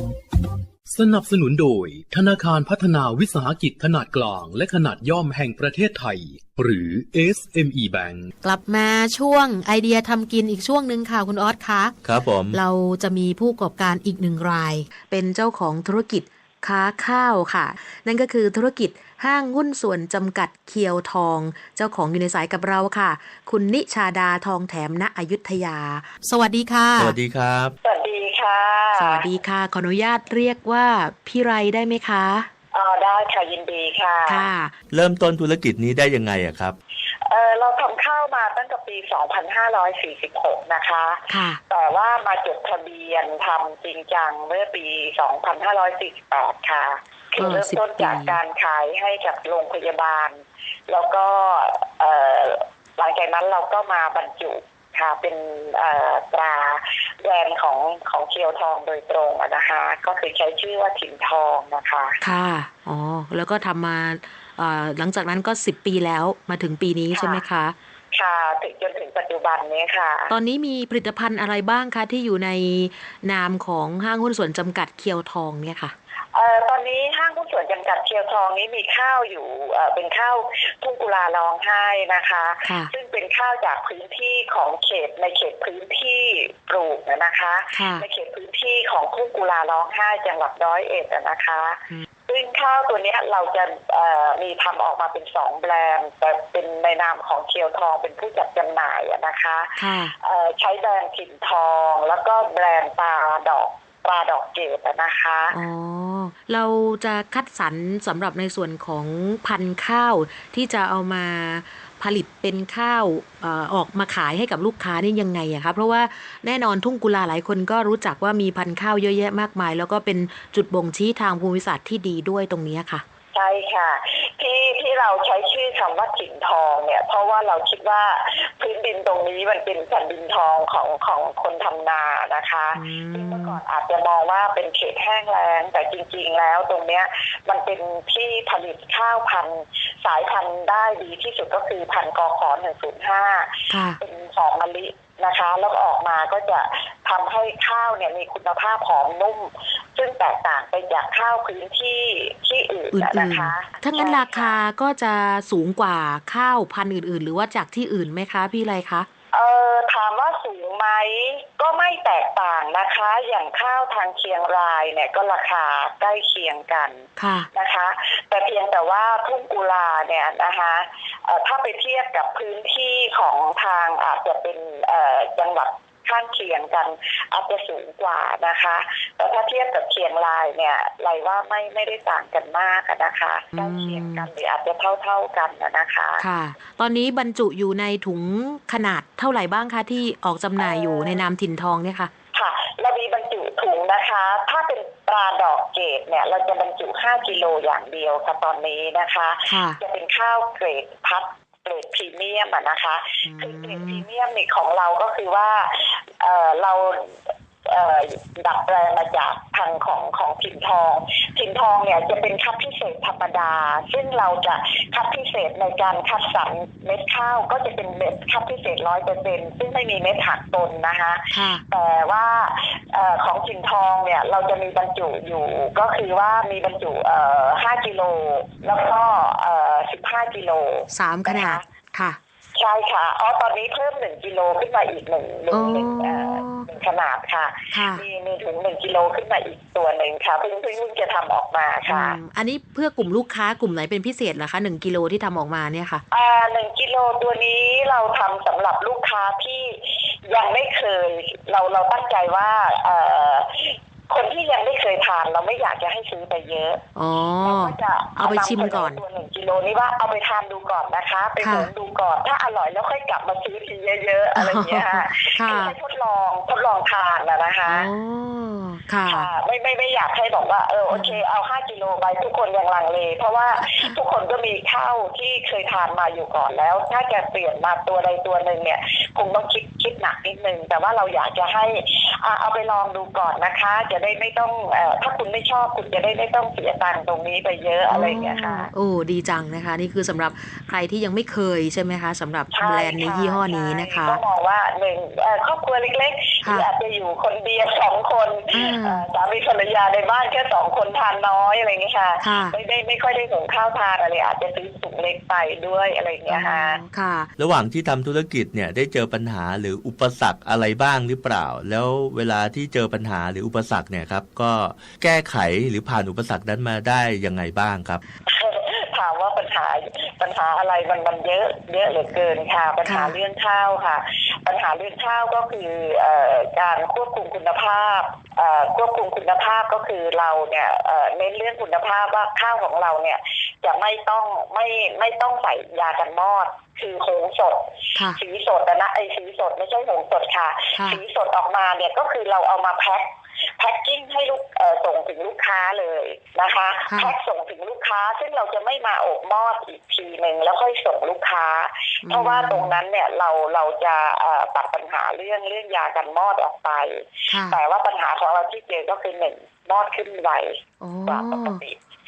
สนับสนุนโดย ธนาคารพัฒนาวิสาหกิจขนาดกลาง และขนาดย่อมแห่งประเทศไทย หรือ SME Bank กลับมาช่วงไอเดียทำกินอีกช่วงหนึ่งค่ะคุณออสคะครับผม เราจะมีผู้ประกอบการอีกหนึ่งราย เป็นเจ้าของธุรกิจ ค้าข้าวค่ะ นั่นก็คือธุรกิจห้างหุ้นส่วนจำกัดเคียวทอง เจ้าของอยู่ในสายกับเราค่ะ คุณนิชาดาทองแถมณอยุธยา สวัสดีค่ะ สวัสดีครับ สวัสดีค่ะ สวัสดีค่ะ ขออนุญาตเรียกว่าพี่ไรได้ไหมคะอ๋อได้ค่ะยินดีค่ะ ค่ะ เริ่มต้นธุรกิจนี้ได้ยังไงอะครับ เออเราทำข้าวมาตั้งแต่ปี 2546 นะคะค่ะแต่ว่ามาจดทะเบียนทำจริงจังเมื่อปี 2548 ค่ะ คือเออเริ่มต้น10ปีจากการขายให้กับโรงพยาบาล แล้วก็เอ่อหลังจากนั้นเราก็มาบรรจุค่ะเป็นเอ่อตราแบรนด์ของของเคียวทองโดยตรงอะนะคะ ก็คือใช้ชื่อว่าถิ่นทองนะคะ ค่ะ อ๋อ แล้วก็ทำมาเอ่อ หลังจากนั้นก็10ปีแล้วมาถึงปีนี้ค่ะใช่ไหมคะ ค่ะถึงจนถึงปัจจุบันนี้ค่ะ ตอนนี้มีผลิตภัณฑ์อะไรบ้างคะที่อยู่ในนามของห้างหุ้นส่วนจำกัดเคียวทองเนี่ยค่ะ เอ่อตอนนี้ห้างหุ้นส่วนจำกัดเชียวทองนี้มีข้าวอยู่เอ่อเป็นข้าวทุ่งกุลาร้องไห้นะคะ ค่ะซึ่งเป็นข้าวจากพื้นที่ของเขตในเขตพื้นที่ปลูกนะคะ ค่ะในเขตพื้นที่ของทุ่งกุลาร้องไห้จังหวัดร้อยเอ็ดอะนะคะ อืม ซึ่งข้าวตัวเนี้ยเราจะเอ่อมีทำออกมาเป็นสองแบรนด์แต่เป็นในนามของเชียวทองเป็นผู้จัดจำหน่ายอะนะคะ ค่ะ เอ่อใช้แบรนด์ถิ่นทอง แล้วก็แบรนด์ปลาดอก ปลาดอกเกดนะคะอ๋อเราจะคัดสรรสำหรับในส่วนของพันธุ์ข้าวที่จะเอามาผลิตเป็นข้าวออออกมาขายให้กับลูกค้านี่ยังไงอะคะเพราะว่าแน่นอนทุ่งกุลาหลายคนก็รู้จักว่ามีพันธุ์ข้าวเยอะแยะมากมาย แล้วก็เป็นจุดบ่งชี้ทางภูมิศาสตร์ที่ดีด้วยตรงนี้ค่ะ ใช่ค่ะที่ที่เราใช้ชื่อคำว่าถิ่นทองเนี่ย เพราะว่าเราคิดว่าพื้นดินตรงนี้มันเป็นแผ่นดินทองของของคนทำนานะคะอืมซึ่งเมื่อก่อนอาจจะมองว่าเป็นเขตแห้งแล้งแต่จริง ๆ แล้วตรงเนี้ยมันเป็นที่ผลิตข้าวพันธุ์สายพันธุ์ได้ดีที่สุดก็คือพันธุ์กอขอ105ค่ะเป็นหอมมะลินะคะ แล้วก็ออกมาก็จะทำให้ข้าวเนี่ยมีคุณภาพหอมนุ่ม ซึ่งแตกต่างไปจากข้าวพื้นที่ที่อื่นอื่น่ะนนะคะๆถ้างั้นราคาก็จะสูงกว่าข้าวพันธุ์อื่น ๆ หรือว่าจากที่อื่นไหมคะพี่ไรคะเออถามว่าสูงไหมก็ไม่แตกต่างนะคะ อย่างข้าวทางเชียงรายเนี่ยก็ราคาใกล้เคียงกันค่ะนะคะ แต่เพียงแต่ว่าทุ่งกุลาเนี่ยนะคะเอ่อถ้าไปเทียบกับพื้นที่ของทางอาจจะเป็นเอ่อจังหวัด ข้างเคียงกันอาจจะสูงกว่านะคะแต่ถ้าเทียบกับเชียงรายเนี่ยไรว่าไม่ไม่ได้ต่างกันมากอะนะคะใกล้เคียงกันหรืออาจจะเท่าเท่าๆกันอะนะคะค่ะ ตอนนี้บรรจุอยู่ในถุงขนาดเท่าไหร่บ้างคะที่ออกจำหน่ายอยู่ในนามถิ่นทองเนี่ยค่ะค่ะเรามีบรรจุถุงนะคะ ถ้าเป็นปลาดอกเกดเนี่ย เราจะบรรจุ 5 กิโลอย่างเดียวค่ะตอนนี้นะคะค่ะจะเป็นข้าวเกรดพัดเก รดพรีเมียมอะนะคะอืมคือเกรดพรีเมียมนี่ของเราก็คือว่า เอ่อเราเอ่อ ดัดแปลงมาจากทางของของถิ่นทองถิ่นทองเนี่ยจะเป็นคัดพิเศษธรรมดา ซึ่งเราจะคัดพิเศษในการคัดสรรเม็ดข้าวก็จะเป็นเม็ดคัดพิเศษร้อยเปอร์เซ็นซึ่งไม่มีเม็ดหักตนนะคะค่ะแต่ว่าเออของถิ่นทองเนี่ยเราจะมีบรรจุอยู่ก็คือว่ามีบรรจุเอ่อ5กิโลแล้วก็เอ่อ15กิโลสามขนาดค่ะ ใช่ค่ะอ๋อตอนนี้เพิ่ม1กิโลขึ้นมาอีกหนึ่งหนึ่งอ๋อหนึ่งเอ่อหนึ่งขนาดค่ะ ค่ะมีมีถึง1กิโลขึ้นมาอีกตัวหนึ่งค่ะเพิ่งเพิ่งเพิ่งจะทำออกมาอืค่ะมอันนี้เพื่อกลุ่มลูกค้ากลุ่มไหนเป็นพิเศษเหรอคะหนึ่งกิโลที่ทำออกมาเนี่ยค่ะ อ่าหนึ่งกิโลตัวนี้เราทำสำหรับลูกค้าที่ยังไม่เคย เราเราตั้งใจว่าเอ่อคนที่ยังไม่เคยทานเราไม่อยากจะให้ซื้อไปเยอะอ๋อ เราก็จะเอาไปชิมก่อนำเสตัวหนึ่งกิ โลนี้ว่าเอาไปทานดูก่อนนะคะ ไปค่ะหุงดูก่อนถ้าอร่อยแล้วค่อยกลับมาซื้อทีเยอะๆอะไรอย่างเงี้ยค่ะค่ะคือให้ทดลองทดลองทานนะนะคะอ๋อค่ะค่ะไม่ไม่ไม่อยากให้บอกว่าเออโอเคเอาห้ากิโลไปทุกคนยังลังเลเพราะว่าทุกคนก็มีข้าวที่เคยทานมาอยู่ก่อนแล้ว ถ้าจะเปลี่ยนมาตัวใดตัวหนึ่งเนี่ยคงต้องคิดคิดหนักนิดนึงแต่ว่าเราอยากจะให้อะเอาไปลองดูก่อนนะคะ จะได้ไม่ต้องเอ่อถ้าคุณไม่ชอบคุณจะได้ไม่ต้องเสียตังค์ตรงนี้ไปเยอะอะไรอย่างเงี้ยค่ะโอ้ดีจังนะคะ นี่คือสำหรับใครที่ยังไม่เคยใช่ไหมคะสำหรับใช่แบรนด์ในค่ะยี่ห้อนี้นะคะใช่ก็มองว่าหนึ่งเอ่อครอบครัวเเล็กๆ หรือค่ะอาจจะอยู่คนเดียวสองคนอ่าเอ่อสามีภรรยาในบ้านแค่สองคนทานน้อยอะไรอย่างเงี้ยค่ะค่ะ ไม่ได้ไม่ค่อยได้ส่งข้าวทานอะไรอาจจะซื้อถุงเล็กไปด้วยอะไรอย่างเงี้ยค่ะค่ะ ระหว่างที่ทำธุรกิจเนี่ยได้เจอปัญหาหรืออุปสรรคอะไรบ้างหรือเปล่า แล้วเวลาที่เจอปัญหาหรืออุปสรรคเนี่ยครับ ก็แก้ไขหรือผ่านอุปสรรคนั้นมาได้ยังไงบ้างครับถามว่าปัญหาปัญหาอะไรมันมันเยอะเยอะเหลือเกินค่ะ ปัญหาค่ะเรื่องข้าวค่ะ ปัญหาเรื่องข้าวก็คือเอ่อการควบคุมคุณภาพเอ่อควบคุมคุณภาพก็คือเราเนี่ยเอ่อเน้นเรื่องคุณภาพว่าข้าวของเราเนี่ยจะไม่ต้องไม่ไม่ต้องใส่ยากันมอดคือหงสดค่ะสีสดอะนะไอสีสดไม่ใช่หงสดค่ะค่ะ สีสดออกมาเนี่ยก็คือเราเอามาแพ็ค แพ็คกิ้งให้ลูกเอ่อส่งถึงลูกค้าเลยนะคะค่ะแพ็คส่งถึงลูกค้า ซึ่งเราจะไม่มาอบมอดอีกทีหนึ่งแล้วค่อยส่งลูกค้า เพราะว่าตรงนั้นเนี่ยเราเราจะเอ่อตัดปัญหาเรื่องเรื่องยากันมอดออกไปค่ะแต่ว่าปัญหาของเราที่เจอก็คือหนึ่งมอดขึ้นไวโอ้กว่าปกติ